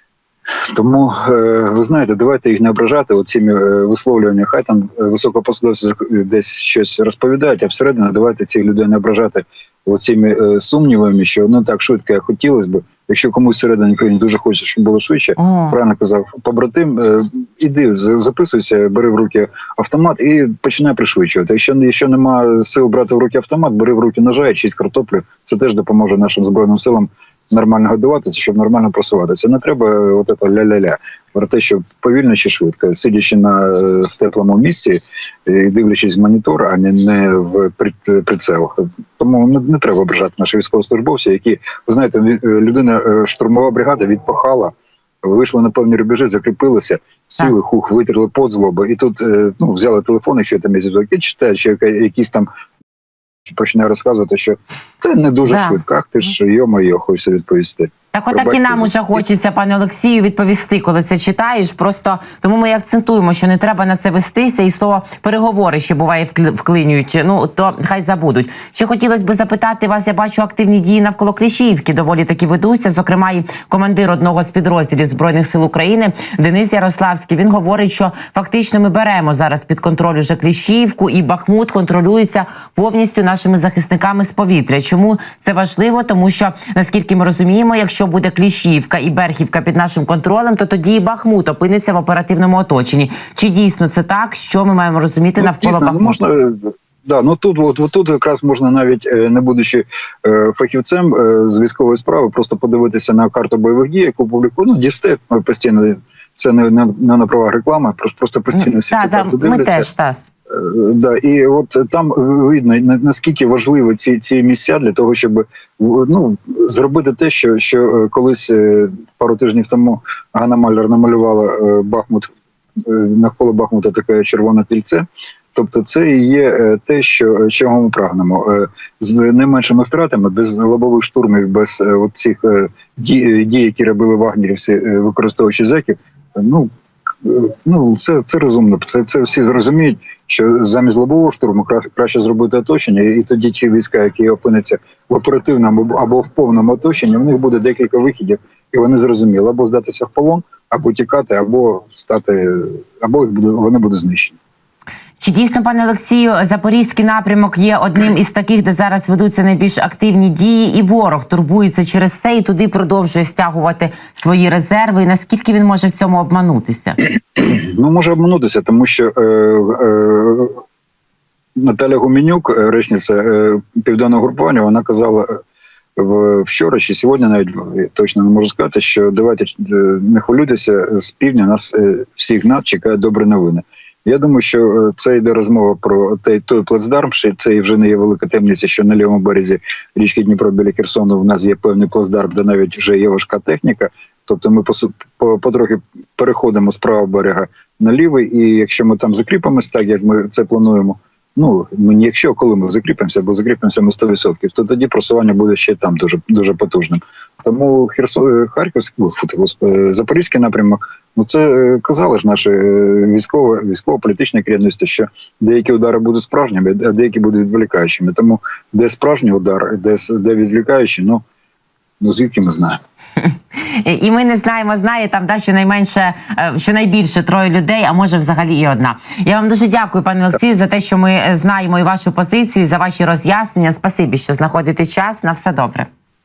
Тому е, ви знаєте, давайте їх не ображати оціми е, висловлюваннями. Хай там е, високопосадовці десь щось розповідають, а всередині давайте цих людей не ображати оціми сумнівами, що ну так швидко як хотілося б. Якщо комусь всередині країни дуже хочеться, щоб було швидше, О, правильно казав побратим, е, іди, записуйся, бери в руки автомат і починай пришвидшувати. Якщо, якщо нема сил брати в руки автомат, бери в руки ножа і чисть картоплю. Це теж допоможе нашим збройним силам нормально годуватися, щоб нормально просуватися. Не треба е, от це ля-ля-ля. Про те, що повільно чи швидко, сидячи на е, в теплому місці е, і дивлячись в монітор, а не, не в прицел. Тому не, не треба ображати наших військовослужбовців, які ви знаєте, е, людина е, штурмова бригада відпахала. Вийшли на певні рубежі, закріпилися, сіли, хух, витерли пот злоби, і тут е, ну, взяли телефон, якщо там є зв'язок, і читають, що якісь там починає розказувати, що це не дуже Да. швидко. Ах, ти ж йо-моє, хочеться відповісти. Так, отак і нам уже хочеться, пане Олексію, відповісти, коли це читаєш. Просто тому ми і акцентуємо, що не треба на це вестися, і слово переговори ще буває вкли- вклинюють. Ну то хай забудуть. Ще хотілося б запитати вас. Я бачу активні дії навколо Кліщіївки. Доволі таки ведуться. Зокрема, і командир одного з підрозділів збройних сил України Денис Ярославський. Він говорить, що фактично ми беремо зараз під контроль уже Кліщіївку, і Бахмут контролюється повністю нашими захисниками з повітря. Чому це важливо? Тому що наскільки ми розуміємо, якщо буде Кліщіївка і Берхівка під нашим контролем, то тоді і Бахмут опиниться в оперативному оточенні. Чи дійсно це так? Що ми маємо розуміти Ну, навколо дійсно, ну, Бахмута? можна, е, да, ну тут, от, от тут якраз можна навіть е, не будучи е, фахівцем е, з військової справи, просто подивитися на карту бойових дій, яку публікує. Ну, діжте постійно. Це не, не, не на правах реклами, просто, просто постійно всі ці Так, так, карти ми дивляться. теж так. Да, і от там видно наскільки важливі ці, ці місця для того, щоб ну зробити те, що, що е, колись е, пару тижнів тому Ганна Малер намалювала е, Бахмут навколо Бахмута таке червоне кільце. Тобто, це і є те, що чого ми прагнемо з не меншими втратами, без лобових штурмів, без от цих дій, дій, які робили вагнерівці, використовуючи зеків. Ну ну це, це розумно. Це, це всі зрозуміють, що замість лобового штурму кра- краще зробити оточення, і тоді ці війська, які опиняться в оперативному або- або в повному оточенні, в них буде декілька вихідів, і вони зрозуміли або здатися в полон, або тікати, або стати, або їх буде вони будуть знищені. Чи дійсно, пане Олексію, Запорізький напрямок є одним із таких, де зараз ведуться найбільш активні дії, і ворог турбується через це і туди продовжує стягувати свої резерви. І наскільки він може в цьому обманутися? Ну може обманутися, тому що е, е, Наталя Гуменюк, е, речниця е, південного групування, вона казала е, вчора чи сьогодні, навіть точно не можу сказати, що давайте не хвилюйтеся з півдня. Нас всіх нас чекають добрі новини. Я думаю, що е, це йде розмова про той, той плацдарм. що Це вже не є велика темниця, що на лівому березі річки Дніпро біля Херсону в нас є певний плацдарм, де навіть вже є важка техніка. Тобто ми потрохи переходимо з правого берега на лівий, і якщо ми там закріпимось, так як ми це плануємо. Ну ми не якщо коли ми закріпимося, бо закріпимося ми 100%, то тоді просування буде ще там дуже дуже потужним. Тому Херсон, Харківський, господи, Запорізький напрямок. Ну це е, казали ж наші е, військове, військово-політичне керівництво, що деякі удари будуть справжніми, а деякі будуть відволікаючими. Тому де справжній удар, де, де відволікаючий, ну, ну звідки ми знаємо. І ми не знаємо, знає там да, щонайменше, е, щонайбільше троє людей, а може взагалі і одна. Я вам дуже дякую, пане Олексію, за те, що ми е, знаємо і вашу позицію, і за ваші роз'яснення. Спасибі, що знаходите час. На все добре.